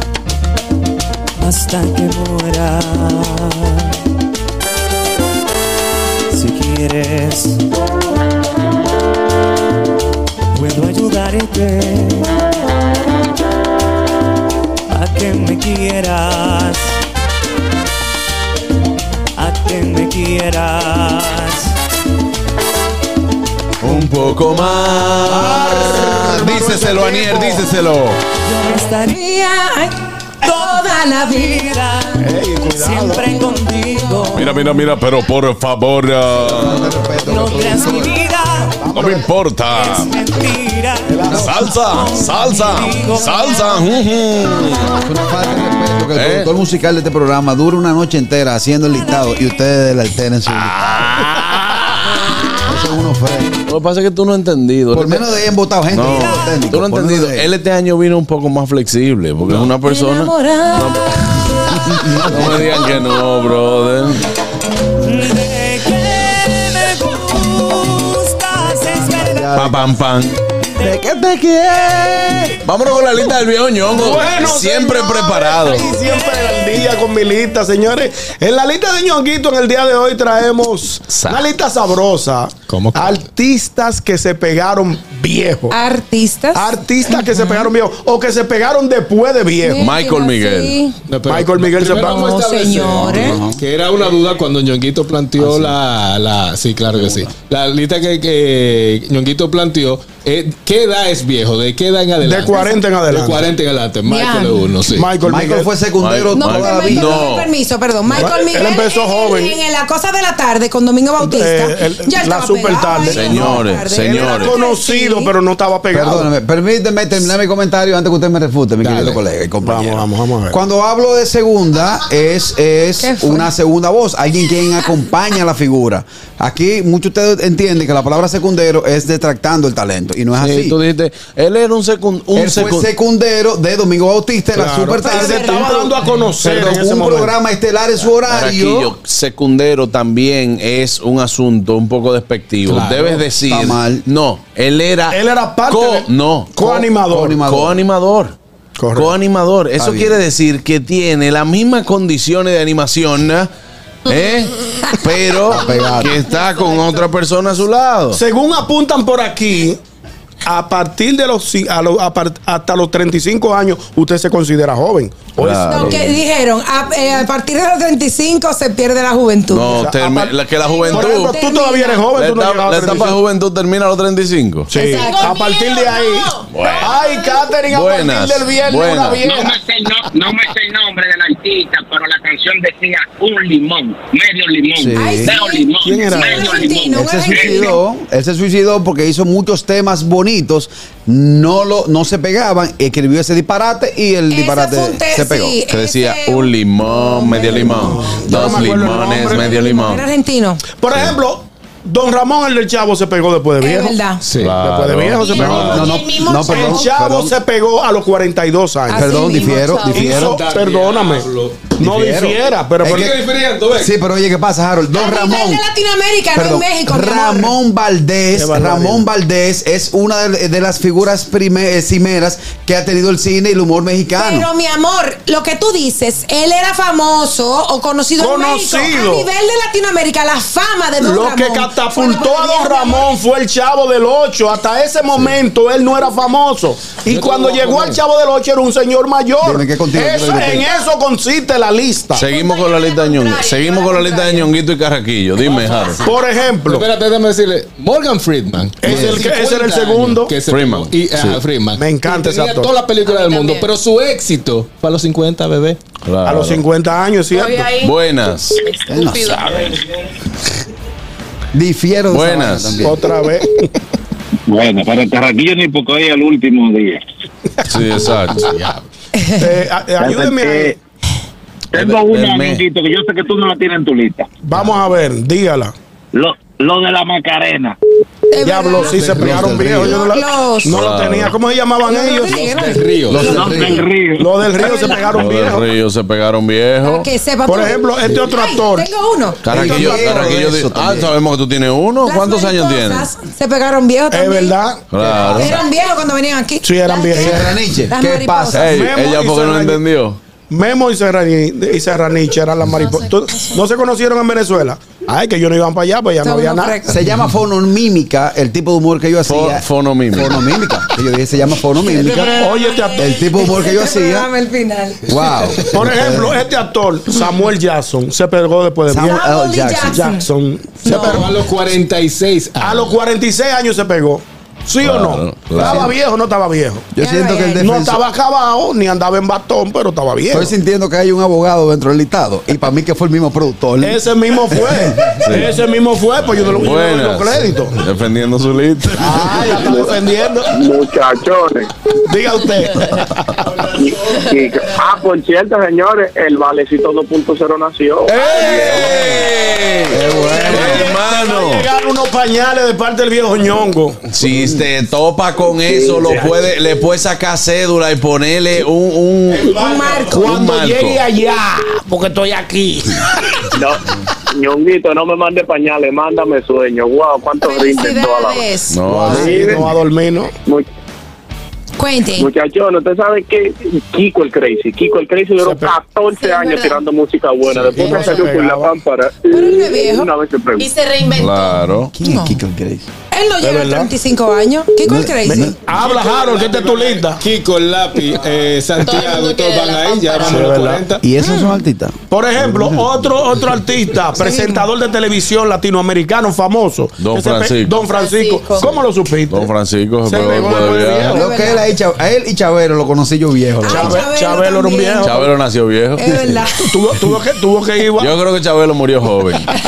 hasta que muera. Si quieres, puedo ayudarte a que me quieras a que me quieras. Un poco más. Díceselo, Aniel, díceselo. Yo estaría ay, toda la vida siempre contigo. Mira, mira, mira, pero por favor. ah, No creas mi vida no me importa. mentira. Salsa, salsa, salsa. Porque el Eh. productor musical de este programa dura una noche entera haciendo el listado y ustedes la alteren su listado. Eso es uno feo. Ah. Lo que pasa es que tú no has entendido. Por menos de ahí han votado gente. No, técnico, tú no has por entendido. menos de- Él este año vino un poco más flexible porque es una persona. Enamorada No me digan que no, brother. de que me gustas, es verdad. Pam, pam, pam. De que te quiero. Vámonos con la lista del viejo ñongo. siempre preparado. Y siempre al día con mi lista, señores. En la lista de ñonguito, en el día de hoy traemos una lista sabrosa. Artistas que se pegaron viejos. Artistas. Artistas que se pegaron viejos. O que se pegaron después de viejo. Sí, Michael Miguel. sí. No, pero- Michael Miguel se primero pegó. vamos a establecer Que era una duda cuando Ñonguito planteó la, la- Sí, claro que sí. La lista que, que Ñonguito planteó, eh, ¿qué edad es viejo? ¿De qué edad en adelante? De 40 en adelante. De 40 en adelante. Michael Ya. es uno, sí. Michael Miguel. fue secundero No, porque Michael, no. permiso, perdón. Michael Él Miguel empezó en, joven. en, en la cosa de la tarde con Domingo Bautista. Eh, el- ya la estaba super pegado tarde. ahí. Señores, Era señores. conocido, pero no estaba pegado. Perdóname, permíteme terminar mi comentario antes que usted me refute, mi querido colega y compañero. Vamos, vamos a ver. Cuando hablo de segunda, es, es una segunda voz, alguien quien acompaña a la figura. Aquí muchos de ustedes entienden que la palabra secundero es detractando el talento y no es Sí, así. Eh, tú dijiste, él era un, secund- un Él secund- fue secundero de Domingo Bautista en la Claro. Super Él Tarde. se estaba Un pro- dando a conocer Perdón, en ese un momento. programa estelar en su horario. Araquillo, secundero también es un asunto un poco despectivo. Claro. Debes decir. Está mal. No, él era. Él era parte co- de- no, coanimador. Coanimador. Coanimador. Eso bien. quiere decir que tiene las mismas condiciones de animación, ¿eh? ¿Eh? pero que está con otra persona a su lado. Según apuntan por aquí, a partir de los ci- a lo- a par- hasta los 35 años, usted se considera joven. O es- No, que dijeron, a, eh, a partir de los 35 se pierde la juventud. No, termi- la, que la juventud. Por ejemplo, tú todavía eres joven, La tú no etapa- llegas a la los etapa de 35. juventud termina a los 35. Sí. A partir de ahí. Ay, Katherine, a Buenas, partir del viernes una buenas. vieja. No me, sé, el no- no me sé el nombre del artista, pero la canción decía un limón, medio limón, Sí. medio limón, ¿Quién era? medio limón. Él se suicidó, él se suicidó porque hizo muchos temas bonitos, no lo, no se pegaban, escribió ese disparate y el disparate se pegó. Que decía un limón, medio limón, dos limones, medio limón. Era argentino. Por ejemplo, Don Ramón, el del Chavo, se pegó después de Es viejo. verdad. Sí. Después de viejo se pegó. No, no, no, no, perdón, el Chavo perdón. se pegó a los 42 años. Perdón, difiero, difiero. Hizo- perdóname. No difiero. difiera, pero Es ¿por que- qué difiriendo, ves? Sí, pero oye, ¿qué pasa, Harold? Don Ramón. de Latinoamérica, Perdón, no en México, mi amor. Ramón Valdés, Qué barbaridad. Ramón Valdés es una de, de las figuras prime- eh, cimeras que ha tenido el cine y el humor mexicano. Pero mi amor, lo que tú dices, él era famoso o conocido, Conocido. en México. A nivel de Latinoamérica, la fama de Don Lo Ramón. que catapultó a Don Ramón fue el Chavo del Ocho. Hasta ese momento él no era famoso. Y Yo cuando te voy a llegó poner. al Chavo del Ocho era un señor mayor. Dime que contigo, Eso- dime que en eso consiste la lista. Seguimos con la lista de Ñonguito. Seguimos con la lista de Ñonguito y Carraquillo. Dime, Harold. Por ejemplo. Espérate, déjame decirle. Morgan Friedman. Es el que- ese era el 50 años segundo. que se- Freeman, Y, eh, sí. ajá, Freeman. Me encanta ese Tenía actor. todas las Ah, películas del mundo, pero su éxito fue a los 50, bebé. A los 50 años, ¿cierto? Estoy ahí. Buenas. Él no sabe. Difiero de esa Buenas. vaina también. Otra vez. Bueno, para el Carraquillo ni porque hoy es el último día. Sí, exacto. Eh, a- eh, ayúdeme ahí. Tengo Del- del una, mes. Ñonguito, que yo sé que tú no la tienes en tu lista. Vamos a ver, dígala. Lo, lo de la Macarena. Diablo, sí se pegaron viejos. Yo no, la- Los- no lo Claro. tenía. ¿Cómo se llamaban ellos? Los del Río. Los Los del del río. Los del río se pegaron Los viejos. del Río se pegaron Para viejos. que sepa, Por tú- ejemplo, este otro Ay, actor. Tengo uno. Carraquillo, Entonces, Carraquillo. eso dice, Ah, también. sabemos que tú tienes uno. Las ¿Cuántos años tienes? mariposas Se pegaron viejos Es también. verdad. Claro. Eran viejos cuando venían aquí. Sí, eran viejos. Serraniche, Las ¿qué mariposas. pasa? Ey, Memo ella y porque no Serraniche. entendió. Memo y, Serrani- y Serraniche eran las mariposas. ¿Tú- ¿No se conocieron en Venezuela? Ay, que ellos no iban para allá, pues ya no había nada. Se llama fonomímica, el tipo de humor que yo hacía. fonomímica. Fonomímica. que yo dije, se llama fonomímica. Oye, este El tipo de humor que yo hacía. el Este final. Wow. Por ejemplo, este actor, Samuel Jackson, se pegó después de Samuel viejo. L. Jackson. Jackson. Se pegó A los 46 años. A los 46 años se pegó. ¿Sí o no? Claro, Pues claro. ¿Estaba viejo o no estaba viejo? Yo siento que el No defensor- estaba acabado, ni andaba en bastón, pero estaba viejo. Estoy Pues sintiendo que hay un abogado dentro del listado. Y para mí que fue el mismo productor. Ese mismo fue. Sí. Ese mismo fue, pues yo no lo yo no le doy Buenas. crédito. Defendiendo su lista. Ah, ya está defendiendo. Muchachones. Diga usted. Y- y- ah, por cierto, señores, el Valecito 2.0 nació. ¡Eh! hermano. Llegaron unos pañales de parte del viejo ñongo. Si te topa con eso, lo puede, le puedes sacar cédula y ponerle un, un, marco. Cuando llegue allá, porque estoy aquí. No, ñonguito, no me mande pañales, mándame sueño. Wow, cuánto rinden toda la Felicidades. No, Sí, no va a dormir, ¿no? Much- Cuente. Muchachos, ¿usted sabe que Kiko el Crazy, Kiko el Crazy duró 14 años tirando música buena. Después Kiko que se salió con la pegaba. pámpara, era viejo. una vez se pegó. Y se reinventó. Claro. ¿Quién es Kiko el Grace? Él no llega a verdad. 35 años. Kiko el Crazy. Habla, Harold, que esta es tu lista. Kiko, el lápiz, eh, Santiago, todos van ahí, ya vamos Sí, a los ¿verdad? 40. Y esos son artistas. Por ejemplo, otro, otro artista, presentador de televisión latinoamericano famoso. Don que se pe- Francisco. Don Francisco. Francisco. ¿Cómo lo supiste? Don Francisco se Se pegó pegó después de después de viaje. viejo. Lo que él, ahí, Chab- a él y Chabelo lo conocí yo viejo. loco. Chabe- Ah, Chabelo Chabelo era un también. viejo. Chabelo nació viejo. Es verdad. Tuvo, tuvo que, tuvo que ir. Yo creo que Chabelo murió joven.